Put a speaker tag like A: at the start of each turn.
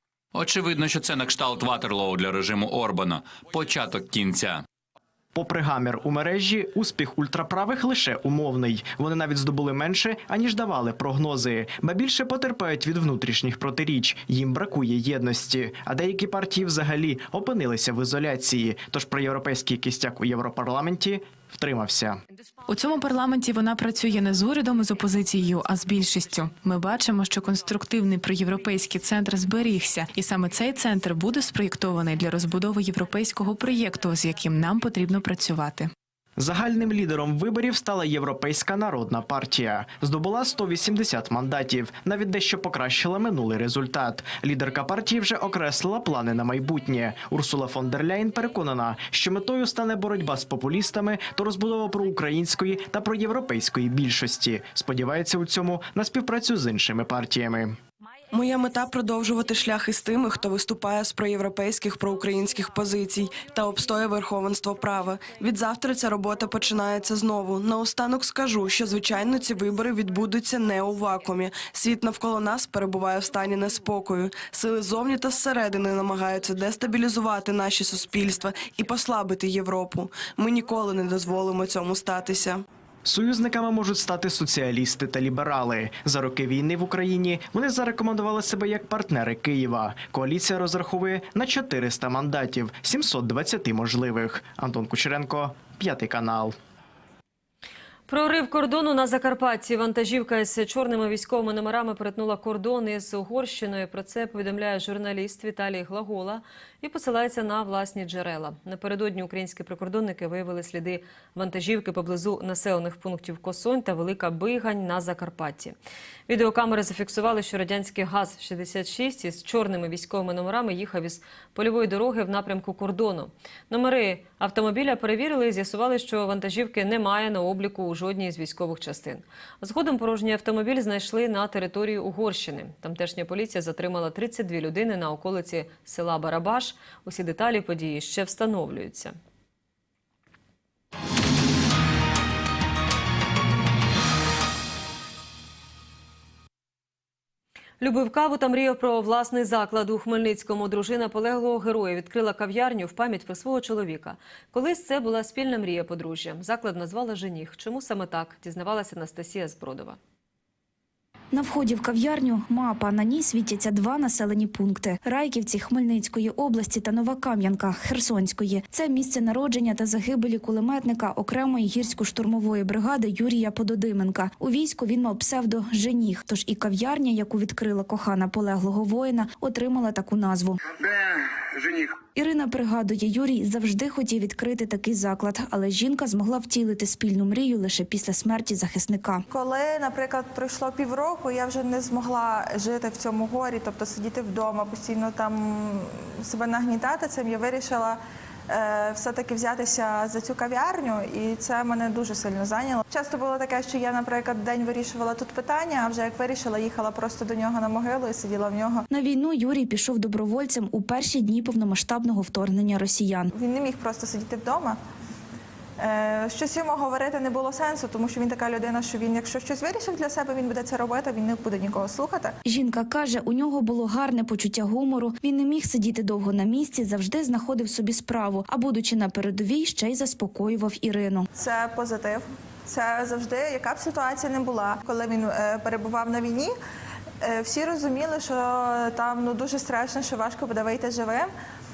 A: Очевидно, що це на кшталт Ватерлоу для режиму Орбана, початок кінця.
B: Попри гамір у мережі, успіх ультраправих лише умовний. Вони навіть здобули менше, аніж давали прогнози, ба більше потерпають від внутрішніх протиріч. Їм бракує єдності. А деякі партії взагалі опинилися в ізоляції. Тож про європейський кістяк у Європарламенті втримався.
C: У цьому парламенті вона працює не з урядом і з опозицією, а з більшістю. Ми бачимо, що конструктивний проєвропейський центр зберігся, і саме цей центр буде спроєктований для розбудови європейського проєкту, з яким нам потрібно працювати.
B: Загальним лідером виборів стала Європейська народна партія. Здобула 180 мандатів, навіть дещо покращила минулий результат. Лідерка партії вже окреслила плани на майбутнє. Урсула фон дер Ляйн переконана, що метою стане боротьба з популістами та розбудова проукраїнської та проєвропейської більшості. Сподівається у цьому на співпрацю з іншими партіями.
D: Моя мета продовжувати шлях із тими, хто виступає з проєвропейських проукраїнських позицій та обстоює верховенство права. Від завтра ця робота починається знову. Наостанок скажу, що звичайно ці вибори відбудуться не у вакуумі. Світ навколо нас перебуває в стані неспокою. Сили зовні та зсередини намагаються дестабілізувати наші суспільства і послабити Європу. Ми ніколи не дозволимо цьому статися.
B: Союзниками можуть стати соціалісти та ліберали. За роки війни в Україні вони зарекомендували себе як партнери Києва. Коаліція розраховує на 400 мандатів, 720 можливих. Антон Кучеренко, п'ятий канал.
E: Прорив кордону на Закарпатті. Вантажівка з чорними військовими номерами перетнула кордон із Угорщиною. Про це повідомляє журналіст Віталій Глагола і посилається на власні джерела. Напередодні українські прикордонники виявили сліди вантажівки поблизу населених пунктів Косонь та Велика Бигань на Закарпатті. Відеокамери зафіксували, що радянський ГАЗ-66 із чорними військовими номерами їхав із польової дороги в напрямку кордону. Номери автомобіля перевірили і з'ясували, що вантажівки немає на обліку у жодній з військових частин. Згодом порожній автомобіль знайшли на території Угорщини. Тамтешня поліція затримала 32 людини на околиці села Барабаш. Усі деталі події ще встановлюються. Любив каву та мріяв про власний заклад у Хмельницькому. Дружина полеглого героя відкрила кав'ярню в пам'ять про свого чоловіка. Колись це була спільна мрія подружжя. Заклад назвала Женіх. Чому саме так? Дізнавалася Анастасія Збродова.
F: На вході в кав'ярню мапа. На ній світяться два населені пункти: Райківці Хмельницької області та Нова Кам'янка Херсонської. Це місце народження та загибелі кулеметника окремої гірсько-штурмової бригади Юрія Пододименка. У війську він мав псевдо Женіх. Тож і кав'ярня, яку відкрила кохана полеглого воїна, отримала таку назву.
G: Де жених?
F: Ірина пригадує, Юрій завжди хотів відкрити такий заклад, але жінка змогла втілити спільну мрію лише після смерті захисника.
H: Коли, наприклад, пройшло півроку, я вже не змогла жити в цьому горі, тобто сидіти вдома, постійно там себе нагнітати цим, я вирішила е, все-таки взятися за цю кав'ярню, і це мене дуже сильно зайняло. Часто було таке, що я, наприклад, день вирішувала тут питання, а вже як вирішила, їхала просто до нього на могилу і сиділа в нього.
F: На війну Юрій пішов добровольцем у перші дні повномасштабного вторгнення росіян.
H: Він не міг просто сидіти вдома. Е, Щось йому говорити не було сенсу, тому що він така людина, що він, якщо щось вирішив для себе, він буде це робити, він не буде нікого слухати.
F: Жінка каже, у нього було гарне почуття гумору. Він не міг сидіти довго на місці, завжди знаходив собі справу. А будучи на передовій, ще й заспокоював Ірину.
H: Це позитив. Це завжди, яка б ситуація не була. Коли він е, перебував на війні, е, всі розуміли, що там ну дуже страшно, що важко буде вийти живим.